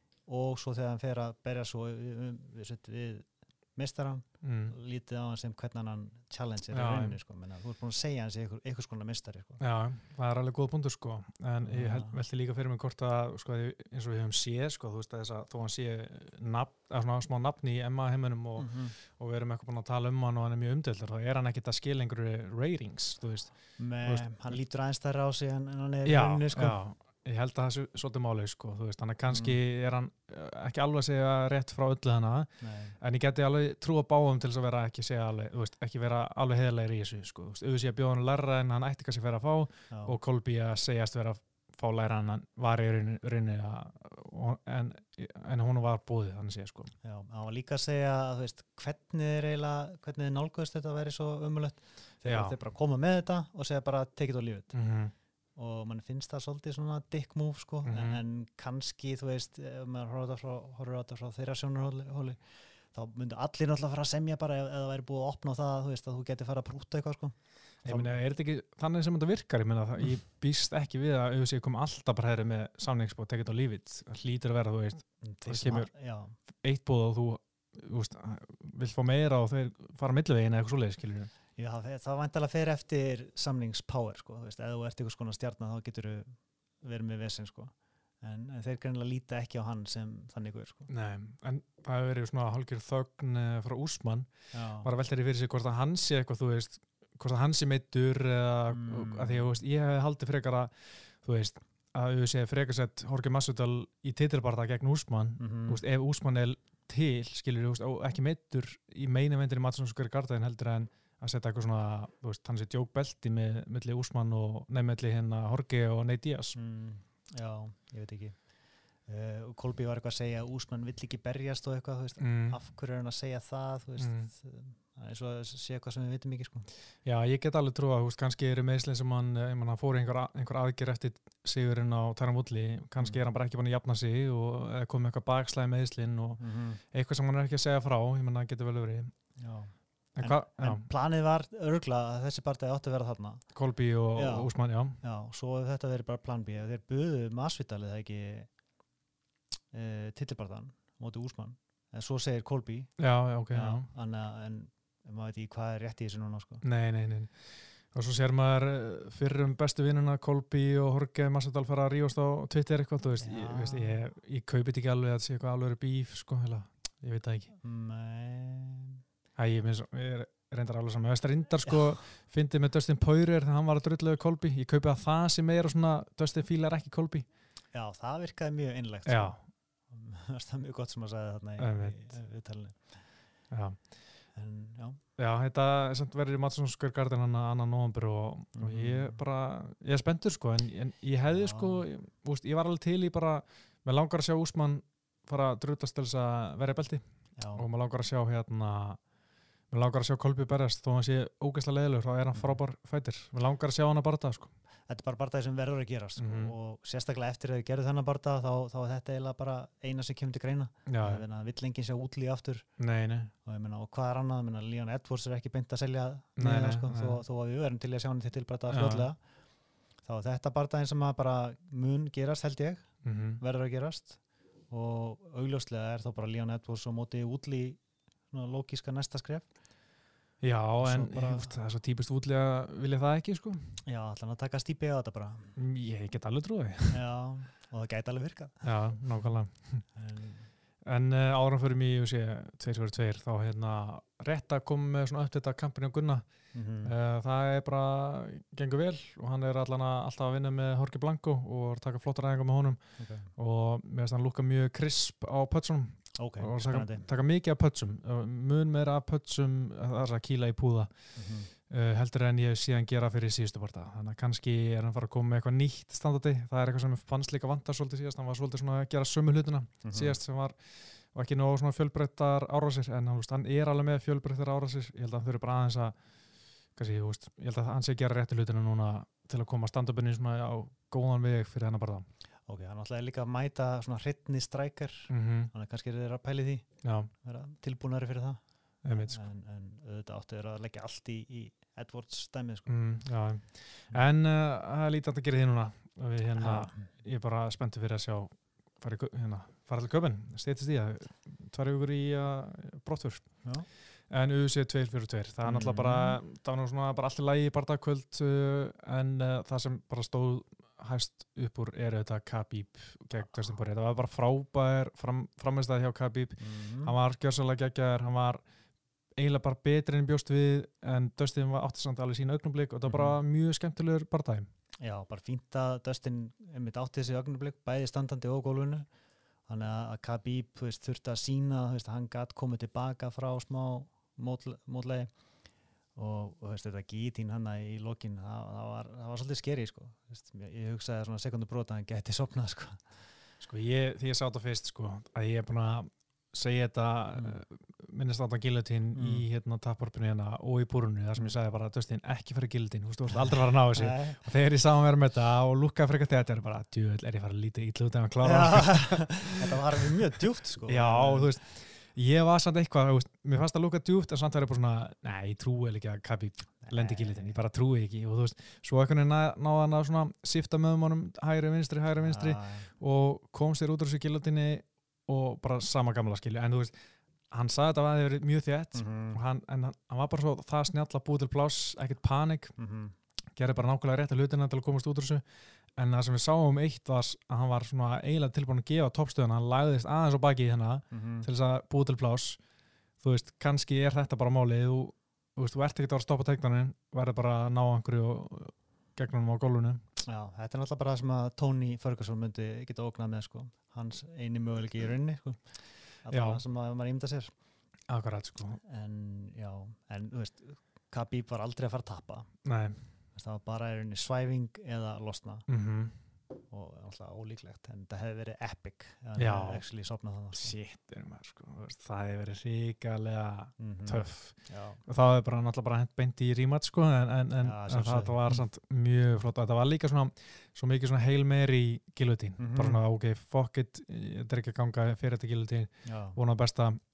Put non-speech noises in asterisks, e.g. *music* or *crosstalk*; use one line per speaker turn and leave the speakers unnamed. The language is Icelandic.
og svo þegar hann fer að berja svo við, við, við, við mistaran
mm.
lítið á hann sem hvernig hann challenger í
Já,
rauninni sko, menna, þú ert búin að segja hans í einhver, einhvers konar mistari sko.
Já, það er alveg góð punktur sko en ég held,
Já.
velti líka fyrir mig hvort að sko, eins og við höfum séð sko, þú veist að þess að þó hann sé nafn, smá nafni í Emma heiminum og,
-hmm.
og við erum eitthvað búin að tala um hann og hann er mjög umdeldur þá er hann ekkit að skila einhverju ratings þú veist,
með,
Þú veist-
hann lítur aðeins þærra á sig en, en hann er í
já,
rauninni sko.
já ég held að það sé svolítið máli sko, þú veist, hann er kannski
Mm.
er hann eh, ekki alveg að segja rétt frá öllu hana
Nei.
en ég geti alveg trú að báum til þess að vera ekki segja alveg, þú veist, ekki vera alveg heðlegir í þessu sko, þú veist, auðvitað sé að bjóða hann læra en hann ætti kannski að vera að fá
Já.
og Kolby að segjast vera að fá læra en hann var í og- en, en hún var búið þannig sé sko
Já, hann var líka að segja þú veist, hvernig er eiginlega, hvernig er nálgöðist þetta að vera svo umulett
Já.
þegar þeir bara koma með þetta og segja bara or leave it
mm -hmm.
Og mann finnst það svolítið svona dick move sko,
Mhm.
en, en kannski þú veist, ef maður horfður á þetta frá, þetta þeirra sjónarhóli þá myndu allir náttúrulega fara að semja bara ef, ef það væri búið að opna á það, þú veist, að þú geti fara að prúta eitthvað sko.
Ég meina, er þetta ekki þannig sem þetta virkar? Ég meina, það, ég býst ekki við að auðvitað kom alltaf bara hæðri með samningsbóð, tekið á lífið. Það hlýtur að vera, þú veist,
Þeir
Það kemur- eitt búð og þú, þú veist, vill fá meira og þeir fara millivegin eða eitthvað svoleiðis, við.
Já, það, væntalega fer eftir samningspower sko, þú veist, ef þú ert einhvers konar stjarnar þá getur þú verið með vesen sko. en, en þeir greinlega líta ekki á hann sem þannig guður sko.
Nei, en það hefur verið svona hálfgjör þögn eh, frá Úsmann,
Já,
var að velta því fyrir sig hvort að hann sé eitthvað, þú veist, hvort að hann sé meittur eða,
Mm.
að því að, þú veist, ég hef haldið frekar að, þú veist, að auðvitað frekar sett Jorge Masvidal í titilbarða gegn Úsmann,
mm
þú veist, ef Úsmann er til, skilur þú, og ekki meittur í meina vendir í Matssonskari Gardaðin heldur en að setja eitthvað svona, þú veist, hann sé djókbelti með milli Úsmann og nefnmelli hérna Jorge og Ney Díaz.
mm, Já, ég veit ekki uh, og Kolby var eitthvað að segja að Úsmann vill ekki berjast og eitthvað, þú veist
Mm.
af hverju er hann að segja það, þú veist það er eins og að segja eitthvað sem við vitum ekki sko.
Já, ég get alveg trúa, þú veist, kannski eru meðslinn sem hann, eh, ég mann, hann fór einhver, einhver aðgerð eftir sigurinn á Tæram Ulli, kannski
Mm.
er hann bara ekki búin að jafna sig og eða komið eitthvað bakslæði meðslinn og
mm -hmm.
eitthvað sem hann er ekki að segja frá, ég menna, getur vel verið.
Já
En, já,
en planið var örgla að þessi partæði átti að vera þarna
Kolby og, Úsmann, já.
Já, svo þetta verið bara plan B þeir buðu masvitalið það ekki uh, titilbarðan móti úsmann, en svo segir Kolby
Já, já, ok, já.
Anna, en maður veit ekki hvað er rétt í þessu núna sko.
Nei, nei, nei. Og svo sér maður eh, fyrrum bestu vinnuna Kolby og Jorge Massadal fara að rífast á Twitter eitthvað, þú veist, ég, veist, ég, ég kaupið ekki alveg að sé eitthvað alveg bíf, sko, heila, ég veit það ekki.
Men...
Æ, ég, minnst, ég reyndar alveg saman, reyndar sko, fyndið með Dustin Poirier þegar hann var að drulluðu Kolby, ég kaupið að það sem meira svona, Dustin fílar ekki Kolby.
Já, það virkaði mjög innlegt
Já,
sko. *laughs* það er mjög gott sem að sagði þarna í, viðtalinu.
Já.
en já,
Já, þetta er verið í Matsson Skörgarden hann annan november og, og ég bara, ég er spenntur sko en, en ég hefði
Já.
sko, ég, úst, ég var alveg til í bara, mér langar að sjá Úsmann fara að drutast til þess að vera í belti.
Já,
og mér langar að sjá hérna Mér langar að sjá Kolby berjast þó hann sé ógeðslega leðilegur, þá er hann frábær fætir. Mér langar að sjá hann að barða, sko.
þetta er bara barndagi sem verður að gerast sko.
Mhm.
og sérstaklega eftir að þau gerðu þennan barndag þá, þá er þetta eiginlega bara eina sem kemur til greina meina, vill enginn sjá útlí aftur
nei, nei.
og meina, og hvað er annað, meina, Leon Edwards er ekki beint að selja
Nei,
miða,
nei,
sko,
nei.
þó, þó að við verðum til að sjá hann til tilbæta fljóðlega þá er þetta barndaginn sem bara mun gerast held ég,
Mm
verður að gerast og augljóslega er þá bara Leon Edwards og móti útlí svona lógíska næsta skref
Já, en
bara-
bara... það er svo típist útlega vilja það ekki, sko.
já, allan að taka stípi á þetta bara
Ég get alveg trúið.
já, og það gæti alveg virkað
Já, nákvæmlega.
en,
En uh, fyrir mig, ég sé, 2-2-2, þá hérna rétt að koma með svona uppdita kampinu á Gunna.
mm
Uh, það er bara, gengur vel og hann er allan að alltaf að vinna með Jorge Blanco og taka flottar æfingar með honum
okay.
og mér finnst hann lúka mjög krisp á pötsunum
ok,
og taka, taka mikið af pötsum, mun meira af pötsum, það er að kýla í púða.
Mm
uh, heldur en ég síðan gera fyrir síðustu parta þannig að kannski er hann fara að koma með eitthvað nýtt standardi, það er eitthvað sem fannst líka vantar svolítið síðast, hann var svolítið svona að gera sömu hlutina
Mhm.
síðast sem var, var ekki nóg svona fjölbreyttar árásir. En veist, hann er alveg með fjölbreyttar árásir. Ég held að hann þurfi bara aðeins að kannski, veist, ég held að hann sé að gera réttu hlutina núna til að koma stand-upinni svona á góðan veg fyrir hennar bara
ok, hann ætlaði líka að mæta svona hreitni strækjar
mm -hmm.
þannig að kannski er þeir að pæli því. Tilbúinari fyrir það.
Einmitt sko.
en, en auðvitað áttu þeir að leggja allt í, í Edwards dæmið sko.
mm, Já, en uh, það er lítið að gera því núna. Við hérna, ég er bara spenntu fyrir að sjá fara, í, Kau- hérna, fara til köpun steytist í það, tvær ykkur í uh, brottfur
Já.
en UC 242, það er náttúrulega bara það var svona bara allir lægi bardagkvöld uh, en uh, það sem bara stóð hæst upp úr er þetta Khabib gegn Dustin Poirier, það var bara frábær fram, framistæði hjá Khabib.
Mm.
hann var gjörsalega geggjaður, hann var eiginlega bara betri en bjóst við en Dustin var átti samt alveg sína augnumblík og það var bara mjög skemmtilegur bardagi
Já, bara fínt að Dustin átti þessi ögnublik, bæði standandi og gólfinu. Þannig að Khabib þurfti að sína hann gætt komið tilbaka frá smá mótle- mótlegi og, og veist, þetta gítín hann í lokin, það, það, var, það var svolítið skeri sko. Ég, hugsaði svona sekundu brota að hann gæti sopnað sko.
sko ég, því ég sá þetta fyrst sko, að ég er búin að segja þetta
Mm.
mm. minnist átta gillutín
Mm.
í hérna tapvarpinu hérna og í búrunu þar sem ég sagði bara Dustin ekki fyrir gillutín, þú veist, *laughs* aldrei fara að ná þessu og þegar ég sá hann vera með þetta og lukkaði frekar þetta er bara, djöðl, er ég fara að lítið ítlu út ef hann klára *laughs*
þetta var mjög djúpt sko.
Já, þú veist, ég var samt eitthvað, veist, mér fannst það lúka djúpt en samt verið bara svona, nei, ég trúi ekki að Khabib lendi ekki litin, ég bara trúi ekki. Og þú veist, svo eitthvað náða hann að svona sifta með honum hægri vinstri, hægri vinstri
Já,
og kom sér út úr þessu gilutinni og bara sama gamla skilju, en þú veist hann sagði þetta að það hefði verið mjög þétt
mhm,
og hann, en hann, hann var bara svo það snjall að búið til pláss, ekkert panik.
Mhm.
gerði bara nákvæmlega rétt að hlutina til að komast út úr þessu en það sem við sáum eitt var að hann var eiginlega tilbúin að gefa toppstöðuna, hann lagðist aðeins á baki í hennar
Mhm.
til þess að búið til pláss þú veist, kannski er þetta bara málið þú, þú veist, þú ert ekki að vera að stoppa teiknanin verður bara að ná einhverju og, gegnum á gólfinu
Já, þetta er náttúrulega bara það sem að Tony Ferguson myndi geta ógnað með sko. hans eini möguleiki í rauninni sko.
Já.
það sem að maður ímynda sér
akkurat sko,
en já, en Khabib var aldrei að fara að tappa
nei
það var bara í rauninni svæfing eða losna
mm
og alltaf ólíklegt en það hefði verið epic ef
Já.
hefði sko.
shit, sko, það hefur verið ríkalega
Mhm.
töff
Já,
og það er bara náttúrulega bara hent beint í rímat sko, en, en, en,
Já,
en það var samt mjög flott og þetta var líka svona svo mikið svona heil meiri gilutín
Mhm.
bara svona ok, fuck it þetta er ekki að ganga fyrir þetta gilutín
já.
vona besta,